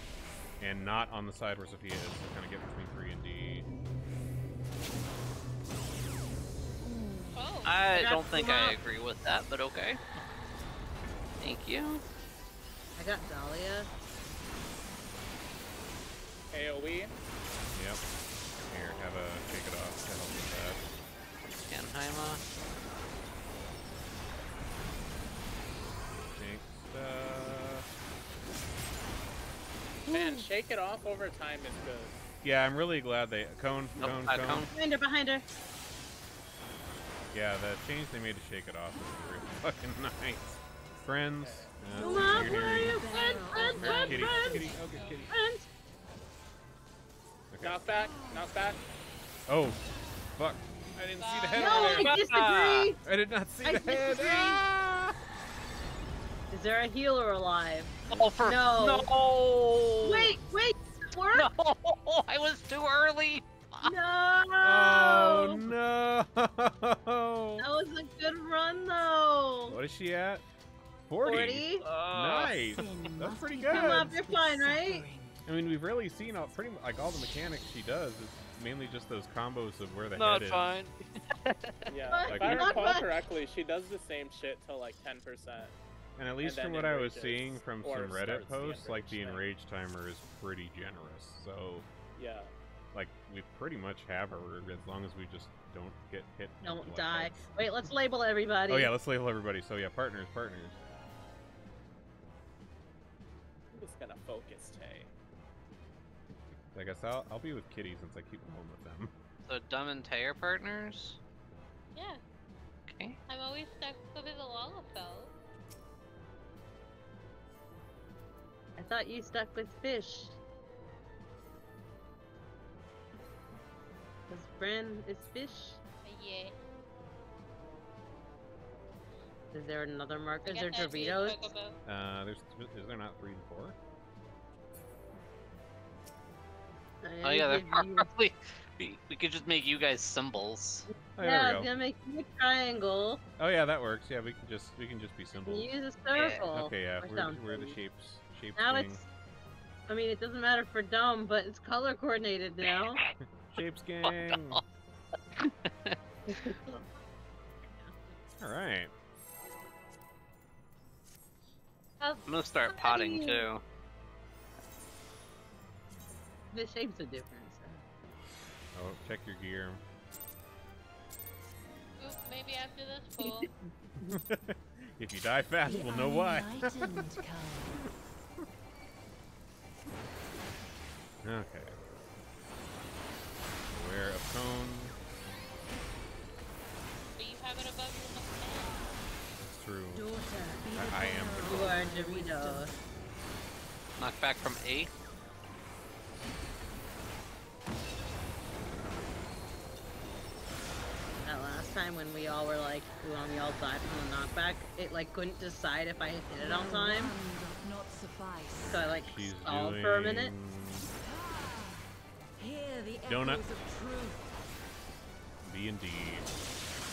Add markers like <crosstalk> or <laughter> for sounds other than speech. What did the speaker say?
and not on the side where Sophia is. So kind of get between three and D. Oh. I don't think I agree with that, but okay. Thank you. I got Dahlia. AoE. Yep. Here, have a take it off to help with that. Panhaima. Tank stuff. Man, shake it off over time is good. Yeah, I'm really glad they cone, Nope, cone, uh, cone. cone. Behind her, behind her. Yeah, the change they made to shake it off is really <laughs> fucking nice. Friends. Uh, Come you're on, here, where are you're- you? Friend, friend, friend, kitty, friend. kitty, oh, good kitty. Friend. Okay. Knock back, knock back. Oh, fuck. I didn't see the head No. I disagree. I did not see I the head. disagree. Ah! Is there a healer alive? Oh, for No. no! Wait, wait, does work? No! <laughs> I was too early. No. Oh no! That was a good run, though. What is she at? 40. 40? Nice. That's pretty good. Come up, you're fine, right? I mean, we've really seen all, pretty mu- like all the mechanics she does It's mainly just those combos of where the Not head is. fine. Yeah, But if I recall correctly, she does the same shit till like 10%. And at least then from what I was enrages, seeing from or some Reddit starts the posts, like the enrage enrage timer is pretty generous. So, Yeah. like, we pretty much have her as long as we just don't get hit. Don't die. times. Wait, let's label everybody. Oh yeah, let's label everybody. So yeah, partners, partners. I'm just gonna focus Tay. I guess I'll I'll be with Kitty since I keep home with them. So Dumb and Tay are partners. Yeah, Okay. I'm always stuck with the Lalafell. I thought you stuck with fish. Because Bran is fish. Yeah. Is there another mark? Is there guess I'd be a Doritos? Uh, there's is there not three and four? Oh yeah, they're probably. <laughs> We, we could just make you guys symbols. Oh, yeah, I there was we go. gonna make you a triangle. Oh yeah, that works. Yeah, we can just we can just be symbols. Use a circle. Okay, yeah, we're, we're the shapes shapes Now gang. it's. I mean, it doesn't matter for dumb, but it's color coordinated now. <laughs> Shapes gang. <laughs> All right. Uh, I'm gonna start potting too. the shapes are different. Oh, check your gear. Oop, maybe after this <laughs> pool. if you die fast, The we'll know why. Okay. Aware of cone. but you have it above your mustache. It's true. Daughter, be the I- I am bearer the You are my Dorito. Knock back from A. That last time when we all were like, when we all died from the knockback, it like couldn't decide if I hit it on time. Not suffice. So I like She's stalled doing. for a minute. The Donut. of truth. B and D. Let's